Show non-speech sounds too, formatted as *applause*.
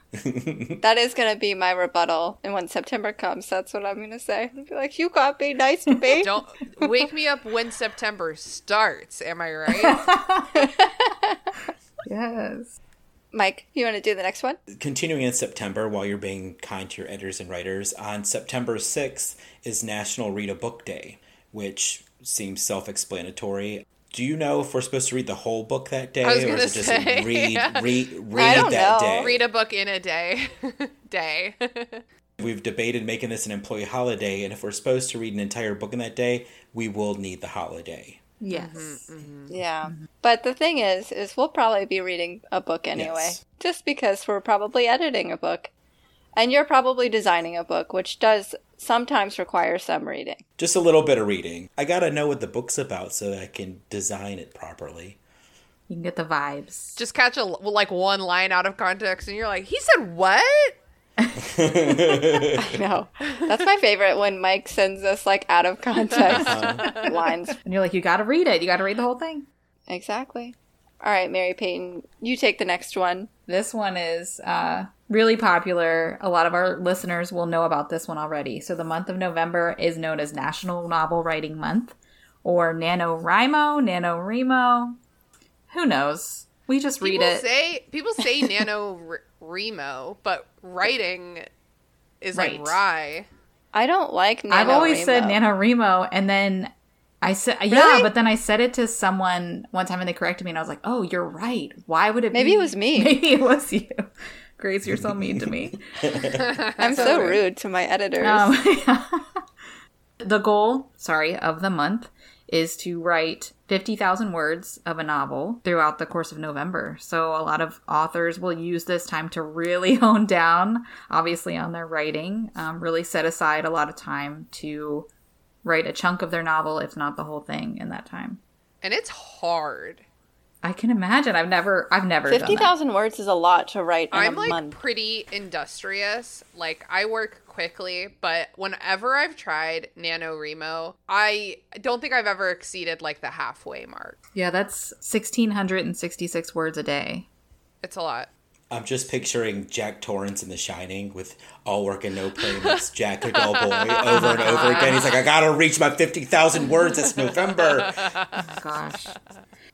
That is going to be my rebuttal. And when September comes, that's what I'm going to say. I'll be like, you got me nice *laughs* to me. Don't wake me up when September starts. Am I right? Mm-hmm, Yes. Mike, you want to do the next one? Continuing in September, while you're being kind to your editors and writers, on September 6th is National Read a Book Day, which seems self explanatory. Do you know if we're supposed to read the whole book that day, I was or gonna is it just say, read, yeah. *laughs* read, read don't that know. day? Read a book in a day. *laughs* day. *laughs* We've debated making this an employee holiday, and if we're supposed to read an entire book in that day, we will need the holiday. Yes. mm-hmm. Mm-hmm. Yeah. But the thing is, is we'll probably be reading a book anyway, Yes. just because we're probably editing a book. And you're probably designing a book, which does sometimes require some reading. Just a little bit of reading. I gotta know what the book's about so that I can design it properly. You can get the vibes. Just catch a like one line out of context, and you're like, "He said what?" I know. That's my favorite when Mike sends us like out of *laughs* context Uh-huh. lines And you're like, you got to read it. You got to read the whole thing. Exactly. All right, Mary Payton, you take the next one. This one is uh, really popular. A lot of our listeners will know about this one already. So, the month of November is known as National Novel Writing Month or NaNoWriMo, NaNoWriMo. Who knows? We just read people it. say people *laughs* say nano r- remo, but writing is Right. like rye. I don't like. Nano I've always said Remo. NaNoWriMo, and then I said, yeah, Really? but then I said it to someone one time and they corrected me, and I was like, oh, you're right. Why would it Maybe be? it was me. *laughs* Maybe it was you. Grace, you're so mean to me. I'm so rude to my editors. Um, *laughs* the goal, sorry, of the month is to write 50,000 words of a novel throughout the course of November. So a lot of authors will use this time to really *laughs* hone down, obviously, on their writing, um, really set aside a lot of time to write a chunk of their novel, if not the whole thing, in that time. and it's hard. I can imagine. I've never I've never done Fifty that. thousand words is a lot to write in I'm a like month. pretty industrious. Like I work quickly, but whenever I've tried Nano Remo, I don't think I've ever exceeded like the halfway mark. Yeah, that's 1666 words a day. It's a lot. I'm just picturing Jack Torrance in The Shining with all work and no play. and It's Jack the dull boy over and over again. He's like, I gotta reach my fifty thousand words this November. Gosh.